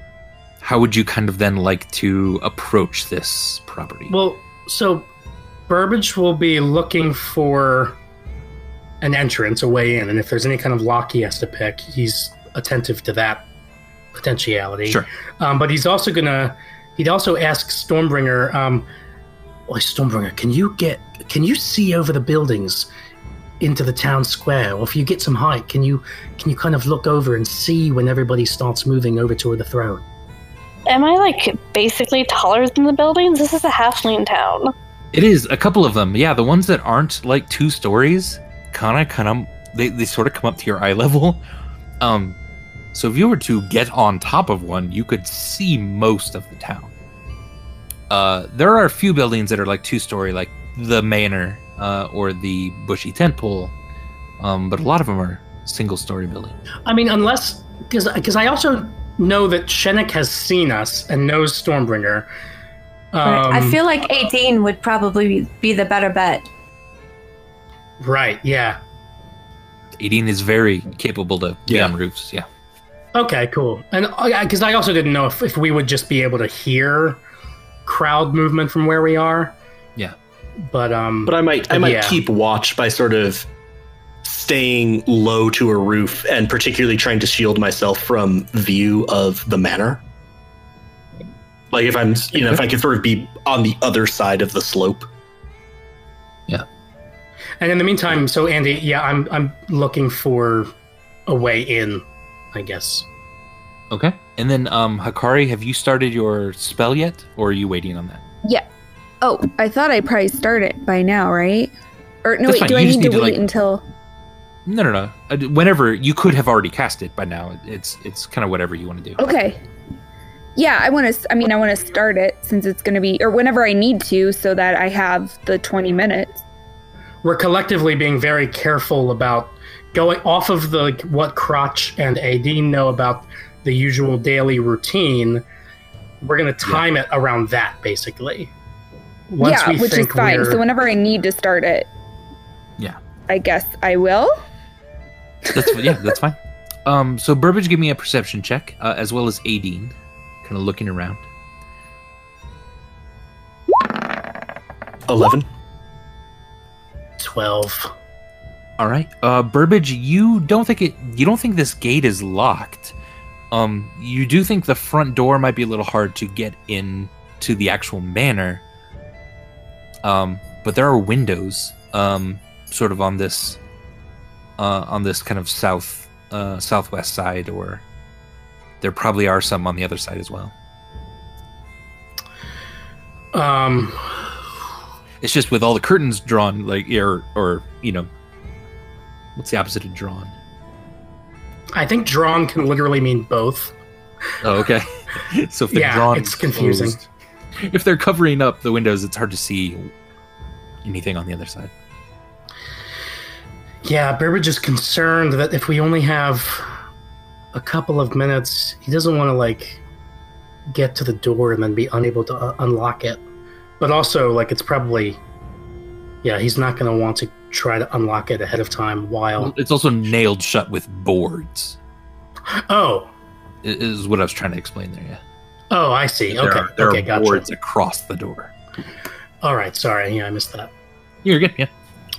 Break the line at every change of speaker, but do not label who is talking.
how would you kind of then like to approach this property
Well, so Burbage will be looking for an entrance, a way in, and if there's any kind of lock he has to pick, he's attentive to that potentiality.
Sure.
Um, but he's also gonna he'd also ask Stormbringer, um Oh Stormbringer, can you get can you see over the buildings into the town square? Or if you get some height, can you can you kind of look over and see when everybody starts moving over toward the throne?
Am I like basically taller than the buildings? This is a halfling town.
It is a couple of them. Yeah, the ones that aren't like two stories, kind of, kind of, they, they sort of come up to your eye level. Um, so if you were to get on top of one, you could see most of the town. Uh, there are a few buildings that are like two story, like the manor uh, or the bushy tentpole, um, but a lot of them are single story buildings.
I mean, unless because because I also know that Shenik has seen us and knows Stormbringer. Um,
I feel like 18 would probably be the better bet.
right. Yeah.
Eating is very capable to get
Yeah.
on roofs. Yeah.
Okay. Cool. And because I also didn't know if, if we would just be able to hear crowd movement from where we are.
Yeah.
But um.
But I might I might
Yeah.
keep watch by sort of staying low to a roof and particularly trying to shield myself from view of the manor. Like if I'm you know, if I could sort of be on the other side of the slope.
and in the meantime, so Andy, yeah, I'm I'm looking for a way in, I guess.
Okay. And then, um, Hakari, have you started your spell yet, or are you waiting on that?
Oh, I thought I probably start it by now, right? Or no, wait.
That's fine,
Do
you
I
just
need to,
need to,
wait
like-
until?
No, no, no. Uh, Whenever you could have already cast it by now, it's it's kind of whatever you want to do.
Okay. Yeah, I want to. I mean, I want to start it since it's going to be, or whenever I need to, so that I have the twenty minutes.
we're collectively being very careful about going off of the what crotch and ad know about the usual daily routine we're going to time it around that basically once
yeah,
we
which is
think
fine.
we're
So whenever I need to start it,
Yeah.
I guess I will.
That's yeah, that's fine. Um, so Burbage, give me a perception check uh, as well as Aideen, kind of looking around.
Eleven.
12
All right, uh, Burbage, you don't think it. You don't think this gate is locked. Um, you do think the front door might be a little hard to get in to the actual manor. Um, but there are windows, um, sort of on this, uh, on this kind of south, uh, southwest side, or there probably are some on the other side as well.
um
It's just with all the curtains drawn, like or or you know, what's the opposite of drawn?
i think drawn can literally mean both
Oh, okay. so if they're
Yeah,
drawn,
it's confusing.
closed- If they're covering up the windows, it's hard to see anything on the other side.
yeah burbage is concerned that if we only have a couple of minutes he doesn't want to like get to the door and then be unable to uh, unlock it. But also, like, it's probably, yeah, he's not going to want to try to unlock it ahead of time while.
Mm-hmm.
It's also nailed shut with boards.
Oh,
i- Is what I was trying to explain there. Yeah.
oh, I see.
There
okay,
are, there
okay,
are
gotcha.
boards across the door.
All right, sorry, yeah, I missed that.
You're good. Yeah.